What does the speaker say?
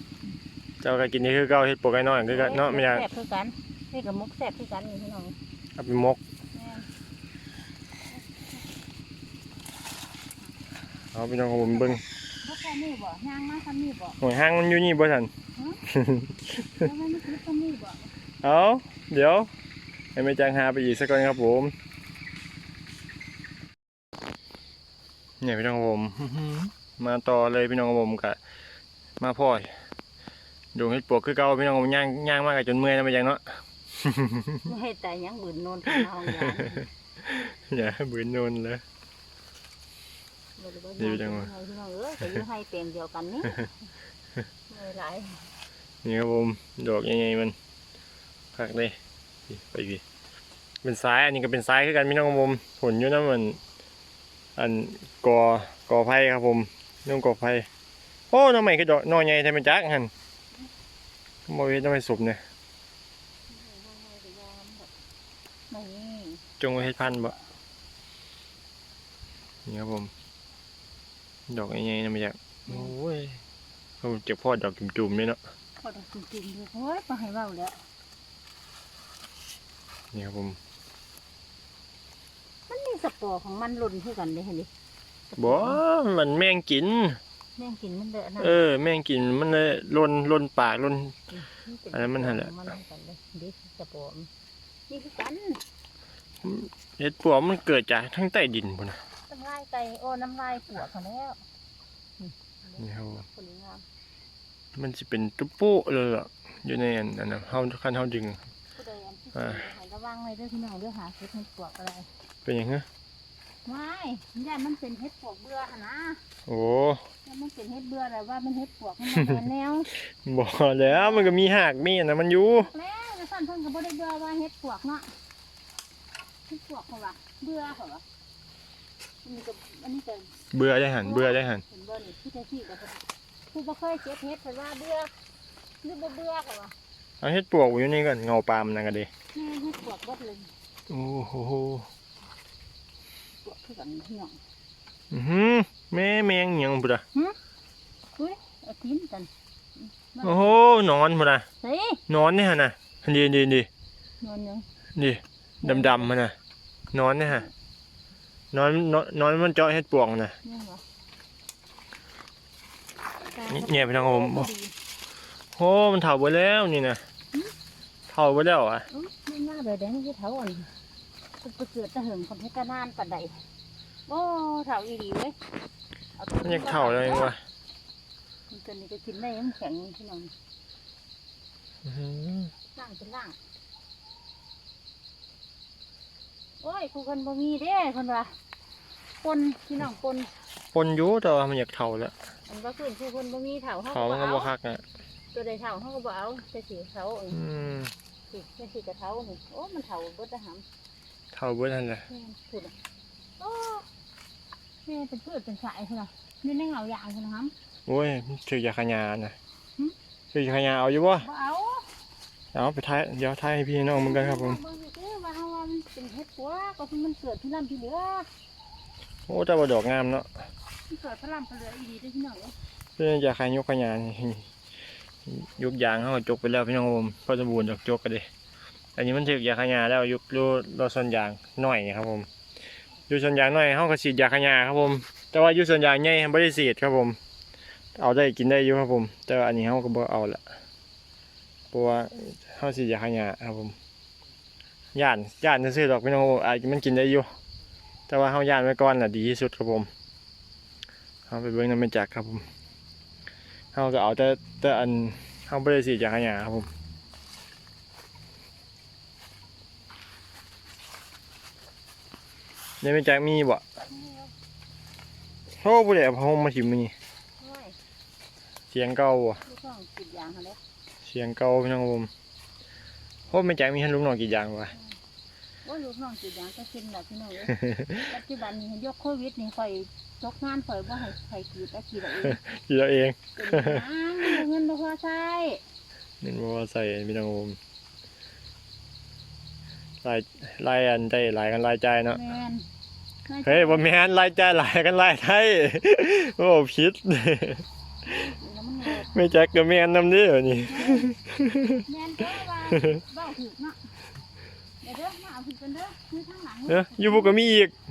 เจ้าก็กินนี่คือเก่าเฮ็ดปวกไก่น้อยคือกันเนาะไม่อยากแซ่บคือกันนี่กับมุกแซ่บคือกันนี่พี่น้องเอาไปมกแม่นเอาไปน้องของผมเบิ่งบ่แค่นี้บ่ย่างมาคันนี้บ่หอยหางมันอยู่นี่บ่ทันแล้วมันมีคันนี้บ่เอาเดี๋ยวให้แม่จางหาไปอีกสักก่อนครับผม เนี่ยพี่น้องของผมมาต่อเลยพี่น้องของผมกะมาพ่อยดวงเฮ็ดปวกคือเก่าพี่น้องของผมย่างย่างมากกจนเมื่อยนะแม่จางเนาะบ่ให้แต่หยังบืนโนนที่เฮาอย่างอย่าบืนโนนเลยบ่ได้บ่ดีจังวะให้พี่น้องเอ้ยก็อยู่ให้เป็นเดียวกันนี่ไม่หลายนี่ครับผมดอกยังไงมันพักเลยไปพี่เป็นซ้ายอันนี้ก็เป็นซ้ายคือกันพี่น้องของผมผลอยู่นะมัน อันกอกอไผ่ครับผมน้องกอไผ่โอ้น้องใหม่คือดอกน้อยใหญ่แทนเป็นจักหันโมเฮ็ดน้องใหม่สุบเนี่ยนี่จงไว้เฮ็ดพันธุ์บ่นี่ครับผม ดอกใหญ่ๆนะมาจากโอ้ยเขาเจ็บพอดอกจุ่มๆนี่เนาะพอดอกจริงๆเลยโอ้ยบ่ให้เว้าแล้วนี่ครับผมมันมี สปอร์ของมันหล่นคือกันเด้เห็นดิบ่มันแมงกิน แม่งกินมันเด้อนะเออ แมงกินมันเลยลนลนปากลน อันนั้นมันหั่นแหละ มันคือกันเลยดิสปอร์มันนี่คือกันเห็ดปวกมันเกิดจากทั้งใต้ดินพุ่นน่ะน้ำลายไก่โอ้น้ำลายปวดเขาแล้วนี่ครับผมคนงามมันสิเป็นตุ๊บโป๊ะเลยอะอยู่ในอันนั้นน่ะเฮาคันเฮาดึง ผู้ใดอันที่อ่าให้ระวังไว้เด้อพี่น้องเด้อหาเห็ดเห็ดปวกอะไร เป็นหยังฮะไม่ย่านมันเป็นเห็ดปวกเบื่อหั่นนะโอ้ย่านมันเป็นเห็ดเบื่ออะไรว่ามันเห็ดปวกมันบ่เป็นแนวบ่แล้วมันก็มีหากมีอันนั้นมันอยู่แล้วแล้วสั่นเพิ่นก็บ่ได้เบื่อว่าเห็ดปวกเนาะเห็ดปวกเขาว่าเบื่อเขาว่าอันนี้ก็อันนี้ก็เบื่อได้หันเบื่อได้หันเห็นบ่นี่ที่แท้ที่ก็เป็นผู้บ่เคยเก็บเห็ดเพิ่นว่าเบื่อหรือบ่เบื่อเขาว่าเอาเฮ็ดปวกไว้อยู่นี่ก่อนเงาปลามนั่นก็ดีแม่เห็ดปวกเบิดเลยโอ้โหปวก คือกันพี่น้องอือหือแม่แมงหยังพุ่นน่ะอุ้ยเอากินกันโอ้โหหนอนพุ่นน่ะเฮ้ยหนอนนี่หั่นน่ะดีดีดีนอนยังนี่ดำๆมันน่ะหนอนนี่ฮะหนอนหนอนหนอนมันเจาะเฮ็ดปวกน่ะยังเหรอนี่เนี่ยพี่น้องผมโอ้มันเฒ่าไปแล้วนี่นะเฒ่าไปแล้วอะอุ๊ยไม่น่าเลยแดงที่เถาอ่อนไปเกิดตะเหิงคนให้กระนานปันใด โอ้เถาอีดีเว้ยอตัวมันยังเฒ่าแล้วเองวะมันตัวนี้ก็กินได้มันแข็งพี่น้องอื้อหือล่างเป็นล่าง โอ้ยครูคนบ่มีเด้คนว่าปนพี่น้องปนปนอยู่แต่ว่ามันอยากเฒ่าแล้วอันว่าขึ้นครูคนบ่มีเถาเขาเขาก็มันก็บ่บ่เอาคักอะตัวใดเถาเขาก็บ่เอาแต่สีเถาเองอืมสิแต่สีกระเถานี่โอ้มันเถาเบิดทหารเฒ่าเบิดนั่นแหละ แม่นพูดอะโอ้แม่เป็นพืชเป็นสายคนน่ะนี่ในเหงาอย่างคนนะครับโอ้ยมันถือยาขยาน่ะหึถือยาขยาเอาอยู่บ่บ่เอาเอาไปท้ายเดี๋ยวท้ายให้พี่น้องมึงกันครับผมเบิ่งสิเด้อว่าเฮาเป็นเฮ็ดปัวก็คือมันเกิดพี่ลำพี่เหลือโอ้แต่ว่าดอกงามเนาะมันเกิดพระลำพระเหลืออีดีได้อพี่น้องเอ้ยเพื่อนจะขายยกขยานยกยางเขาก็จกไปแล้วพี่น้องผมพอสมบูรณ์ดอกจกกันดิอันนี้มันถึกยาขยาแล้วยุกรูรอส่วนยางหน่อยครับผม อยู่ส่วนยางหน่อยเขาก็ฉีดยาขยาครับผม แต่ว่าอยู่ส่วนยางใหญ่ไม่ได้ฉีดครับผม เอาได้กินได้อยู่ครับผม แต่ว่าอันนี้เขาก็บ่เอาละเพราะว่าเขาฉีดยาขยาครับผมย่านย่านจะซื้อดอกพี่น้องอาจจะมันกินได้อยู่ แต่ว่าเขาย่านไว้ก่อนน่ะดีที่สุดครับผมเขาไปเบิ่งน้ำมันจักครับผมเขาก็เอาแต่แต่อันเขาไม่ได้สีจากขยะครับผม เนี่ยไม่แจ็คมีบ่โอ้บุเดเอาผ้าห่มมาถิมนี่โอ้ยเสียงเก่าบ่ลูกน้องกินยางเขาแล้วเสียงเก่าพี่น้องครับผมโอ้ไม่แจ็คมีให้ลูกน้องกี่อย่างวะว่าลูกน้องกินยางก็กินแบบพี่น้องเอ้ยปัจจุบันนี้ยกโควิดนี่ข่อยตกงานข่อยบ่ให้ใครกรีดแต่กรีดเอาเองกี่เราเองเป็นหยังเงินบ่พอใช้นี่บอกว่าใส่พี่น้องครับผมรายรายอันได้หลายกันรายจ่ายเนาะแม่น เฮ้ยบ่แม่นรายจ่ายหลายกันรายไทยโอ้ผิดแล้วมันเงินไม่แจ็คกับแม่นนำเด้อนี่แม่นเด้อว่าเบ้าถึกเนาะเดี๋ยวเด้อมาเอาผิดกันเด้อคือทางหลังเอ้ออยู่บุกก็มีอีก